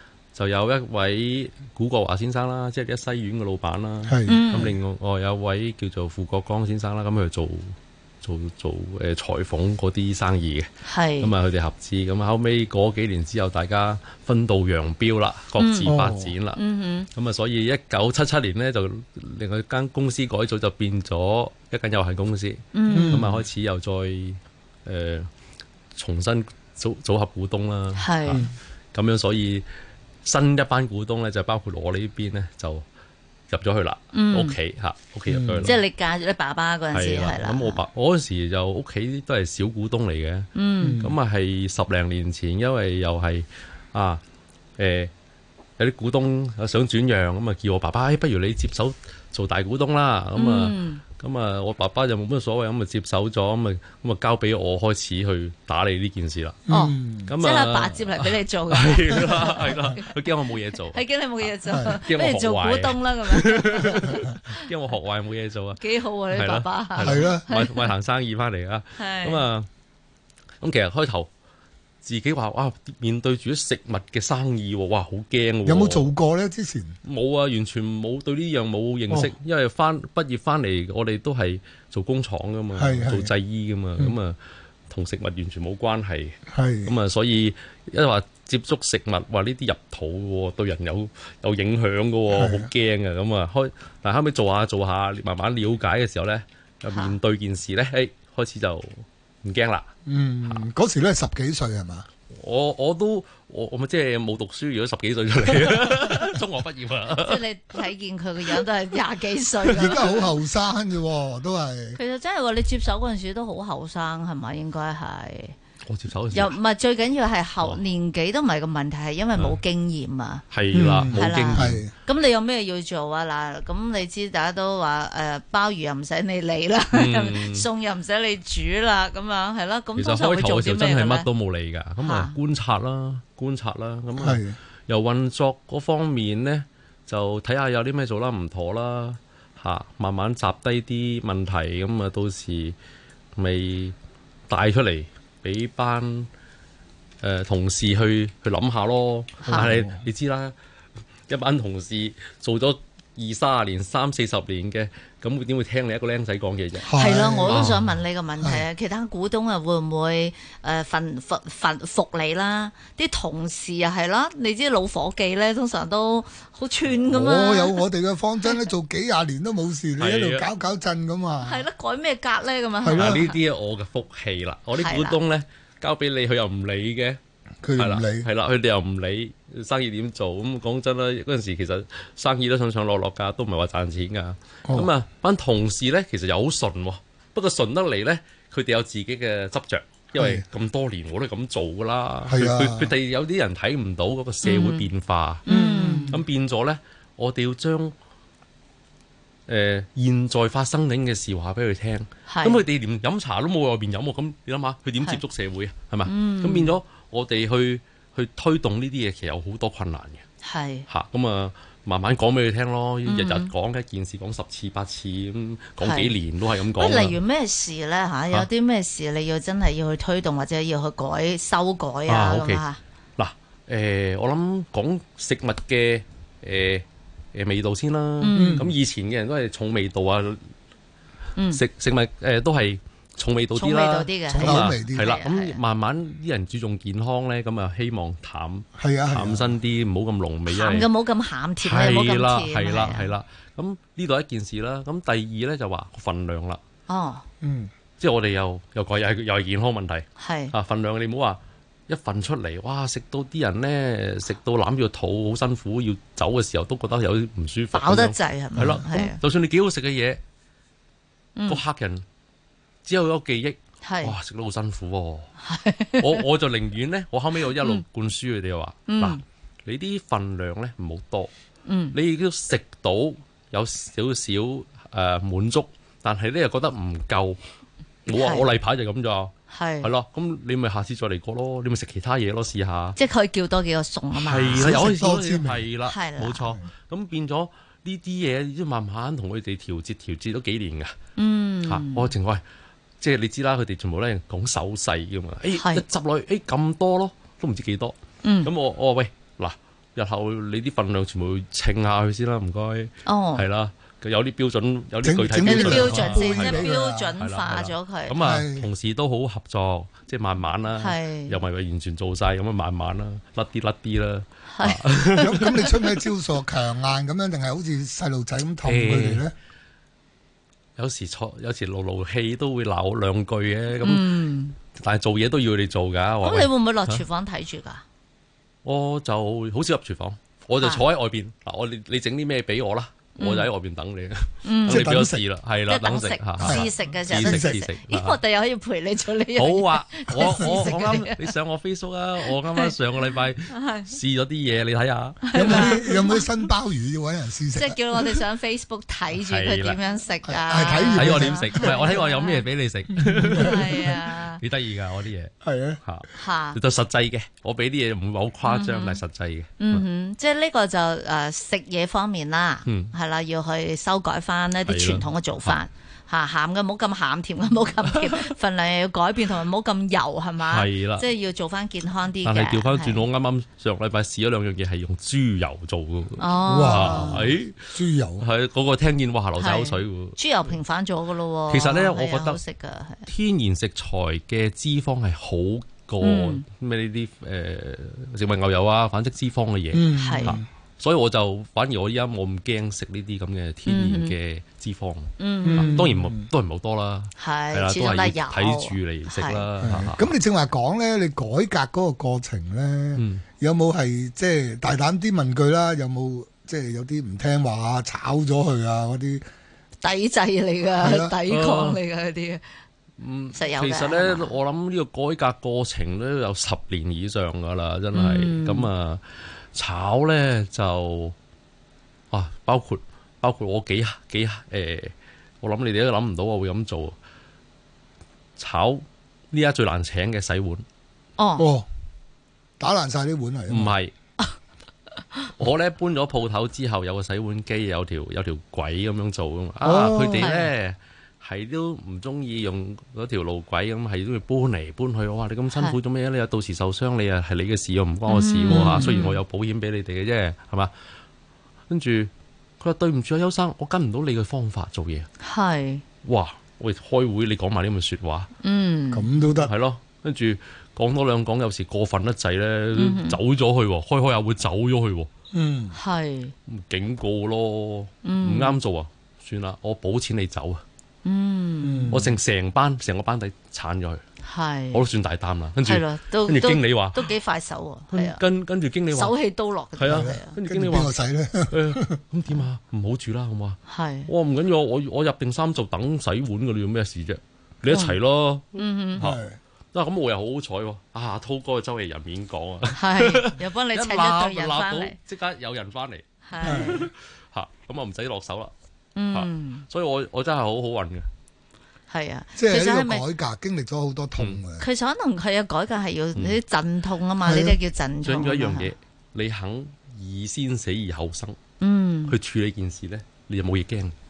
就有一位古國華先生啦，即係一西苑嘅老闆啦。係嗯咁另外有位叫做傅國光先生啦，咁佢做做做誒裁縫嗰啲生意嘅，係咁啊佢哋合資，咁後尾嗰幾年之後，大家分道揚镳啦，各自發展啦，嗯咁啊、所以一九七七年呢，就另外一間公司改組，就變咗一間有限公司，咁啊、嗯開始又再誒、呃重新組組合股東啦，哼，係啊咁樣所以新一班股東咧就包括我呢邊咧就入咗去啦，嗯屋企嚇，屋企入咗去啦。即係你嫁咗你爸爸嗰陣時係啊係啦。咁我爸我嗰時就屋企都係小股東嚟嘅，嗯咁啊係十零年前，因為又係啊誒、有啲股東想轉讓，咁啊叫我爸爸，哎不如你接手做大股東啦，咁啊。嗯咁啊，我爸爸就冇乜所謂，咁啊接手咗，咁啊咁啊交俾我開始去打理呢件事啦。哦，咁啊，即係阿爸接嚟俾你做嘅，係啦，係啦，佢驚我冇嘢做，係驚你冇嘢做係，驚我不如做股學壞東啦咁樣，驚我學壞冇嘢做啊，幾好啊你係爸啦爸係係啦，買買行生意翻嚟啊！係咁啊，咁其實開頭自己話哇，面對住啲食物嘅生意喎，哇，好驚喎！有冇做過咧？之前冇啊，完全冇對呢樣冇認識，哦因為翻畢業翻嚟，我哋都係做工廠噶嘛，係係做製衣噶嘛，咁啊同食物完全冇關係，係咁啊所以一話接觸食物，話呢啲入肚喎，對人有有影響噶喎，係啊好驚啊！咁啊開，但後尾做下做下，慢慢了解嘅時候咧，就嚇面對件事咧，誒開始就唔驚啦。嗯嗰時咧十幾歲係嘛？我我都我我咪即係冇讀書，如果十幾歲出嚟， 中學畢業啊，即係你睇見佢個樣 都係廿幾歲而啦。家好後生啫喎，都係其實真係話你接手嗰陣時都好後生係咪？應該係我接手嗰 時又唔係最緊要係後哦年紀都唔係個問題，係因為嗯冇經驗啊。係啦，嗯冇經驗。係咁你有咩要做啊？嗱，咁你知大家都話誒、呃、鮑魚又唔使你理啦，嗯 餸又唔使你煮啦，咁樣係啦。咁其實通常會開頭做嘅時候啲真咩係嘅乜咧？都冇理㗎，咁啊嚇觀察啦，觀察啦，咁啊係由運作嗰方面呢，就睇下有啲咩做得唔妥啦，嚇、慢慢集低啲問題，咁啊到時咪帶出嚟俾班誒、呃同事去去諗下咯。嚇但係你知啦，一班同事做咗二三十年、三四十年嘅，咁會點會聽你一個僆仔講嘢啫？係咯，係我哦都想問你個問題啊！其他股東啊，會唔會呃誒服服服服你啦？啲同事啊，係啦，你知老伙計咧，通常都好串咁啊。我有我哋嘅方針咧，做幾廿年都冇事，你一路係啊搞搞震咁啊，係啦，改咩格咧咁啊？係嗱，啦呢啲係我嘅福氣啦，我啲股東呢，交俾你，佢又唔理嘅。佢係哋啦，唔理。係啦，佢哋又唔理生意點做。咁講真啦，嗰陣時其實生意都上上落落㗎，都唔係話賺錢㗎。哦咁啊、班同事咧其實又好順喎，不過順得嚟咧，佢哋有自己嘅執着，因為咁多年我都咁做㗎啦。佢係啊佢佢哋有啲人睇唔到嗰個社會變化，咁、嗯，變咗咧，我哋要將誒、呃、現在發生緊嘅事話俾佢聽。係咁佢哋連飲茶都冇外邊飲喎，咁你諗下佢點接觸社會啊？係咪？嗯咁變咗我哋去去推動呢啲嘢，其實有好多困難嘅係嚇。咁啊，慢慢講俾佢聽咯，日日嗯講一件事，講十次八次咁，講幾年都係咁講啊喂，㗎。例如咩事咧嚇？有啲咩事你要真係要去推動或者要去改修改啊啊咁，OK 啊？嗱，誒、呃我諗講食物嘅誒誒味道先啦。咁、以前嘅人都係重味道啊，嗯食食物誒、呃都係重味道啲重啦，味道啲嘅重咁啊口味啲係啦。係啊係啊咁慢慢啲人注重健康咧，咁啊希望淡係啊，淡係啊身啲，唔好咁濃味，因鹹為嘅冇咁鹹，甜嘅冇係啦咁甜，啊係啦係啦。啦。咁呢度一件事啦。咁第二咧就話份量啦，哦，嗯，即係我哋又又改又係又係健康問題。係啊，份量你唔好話一份出嚟，哇！食到啲人咧，食到攬住個肚好辛苦，要走嘅時候都覺得有啲唔舒服。飽得咁樣滯係咪？係咯，係啊嗯咁就算你幾好食嘅嘢，個客人只有有記憶，係哇！食得好辛苦喎。我我就寧願咧，我後尾我一路嗯灌輸佢哋話：嗱，你啲份量咧唔好多，嗯你亦都食到有少少誒滿足，但係咧又覺得唔夠。我話係我例牌就咁咋。係係，咯，咁你咪下次再嚟過咯，你咪食其他嘢咯，試下。即係佢叫多幾個餸啊嘛。係啦，又可以試多多滋啲，味係啦，係啦冇錯。咁變咗呢啲嘢，都慢慢同佢哋調節調節咗幾年噶。嗯，嚇，我淨係即係你知啦，佢哋全部咧講手勢噶嘛。誒哎係一執落去，誒咁多咯，都唔知幾多。嗯咁我我話喂嗱，日後你啲份量全部稱下佢先啦，唔該。哦，係啦，佢有啲標準，有啲整具體整你標哋準。標準係啦先，即係係啦標準化咗佢。咁啊係，同事都好合作，即係慢慢啦，係又咪完全做晒咁啊，慢慢啦，甩啲甩啲啦。咁咁你出咩招數？強硬咁樣定係好似細路仔咁氹佢哋咧？有時錯，有時怒怒氣都會鬧兩句嘅，咁、嗯，但係做嘢都要你做㗎。咁你話哦喂會唔會落廚房睇住㗎？我就好少入廚房，我就啊坐喺外邊。嗱、我你你整啲咩俾我啦，我就喺外邊等你。嗯等即你係俾我等食試啦，係即啦，係等等食食嚇。試食嘅時候試都食試試食食。咦，我哋又可以陪你做呢樣嘢。好 啊！我我我試食啱，你上我 Facebook 啊！我啱啱上個禮拜試咗啲嘢，你睇下。嗯有冇啲有冇啲新鮑魚要揾人試即食係啊？叫我哋上 Facebook 睇住佢點樣食啊，係睇住睇我點食，唔係我睇我有咩俾 你食，係 啊，幾得意㗎我啲嘢係啊，嚇，嚇，就實際嘅，我俾啲嘢唔會好誇張，但係實際嘅。嗯哼，即係呢個就誒食嘢方面啦，嗯係啦，要去修改翻一啲係傳啦統嘅做法。嚇鹹嘅唔好咁鹹，甜嘅唔好咁甜，份量又要改變，同埋唔好咁油係嘛？係啦即係要做翻健康啲嘅。但係調翻轉，係我啱啱上禮拜試咗兩樣嘢係用豬油做嘅喎。哦，哇！誒，豬油係嗰個聽見哇流晒口水喎。豬油平反咗嘅咯喎。其實咧係啊我覺得好食嘅係天然食材嘅脂肪係好過嗯呃咩呢啲誒植物牛油啊、反式脂肪嘅嘢。嗯係嚇所以我就反而我依家冇咁驚食呢啲咁嘅天然嘅脂肪。嗯，啊當然冇，當然冇多啦，係啦，係，都始係終都係要有睇住嚟食啦。嚇咁你正話講咧，你改革嗰個過程咧，嗯有冇係即係大膽啲問句啦？有冇即係有啲唔聽話啊、炒咗佢啊嗰啲？抵制嚟噶，係啦 抵抗嚟噶嗰啲，嗯，實有嘅其實係咧嘛，我諗呢個改革過程都有十年以上噶啦，真嗯係咁啊！炒咧就啊，包括包括我幾幾誒、我諗你哋都諗唔到我會咁做。炒呢家最難請嘅洗碗，唔哦，哦，打爛晒啲碗嚟啊嘛。係我咧搬咗鋪頭之後，有個洗碗機，有條有條軌咁樣做噶嘛。啊，哦佢哋咧。係都唔中意用嗰條路軌咁，係都要搬嚟搬去。我話你咁辛苦做咩？你又到時受傷，你又係你嘅事，又唔關我事喎嚇。雖然我有保險俾你哋嘅啫，係嘛？跟住佢話對唔住啊，邱生，我跟唔到你嘅方法做嘢。係，哇！喂，開會你講埋呢咁嘅説話，嗯，咁都得，係咯？跟住講多兩講，有時過分得滯咧，走咗去喎，開開下會走咗去喎，嗯，係，咁警告咯，唔嗯啱做啊！算啦，我補錢你走啊！嗯，我成成班成個班底鏟咗佢。我係，都算大膽啦。跟住係咯，都跟住都經理話，都幾快手喎，係跟啊，跟跟住經理話，手起刀落嘅，係啊係啊，跟住跟經理住邊話個，使咧？ 誒咁點啊？唔好住啦，好唔好啊？係，我話唔緊要，我我入定衫就等洗碗㗎，你有咩事啫？你一齊咯。嗯嚇係啊咁我又好好彩喎！啊，滔哥周其人面講啊，係，又幫你一請鬧咗對鬧人翻到嚟，即刻有人翻嚟係，嚇，咁啊我唔使落手啦。嗯，所以我我真係好好運嘅。係啊，即係其實喺係咪？呢個改革經歷咗好多痛嗯嘅。其實可能佢嘅改革係要啲陣痛啊嘛，係呢啊啲叫陣最緊痛。要一樣嘢，，你肯以先死而後生嗯，去處理件事咧，你就冇嘢 驚。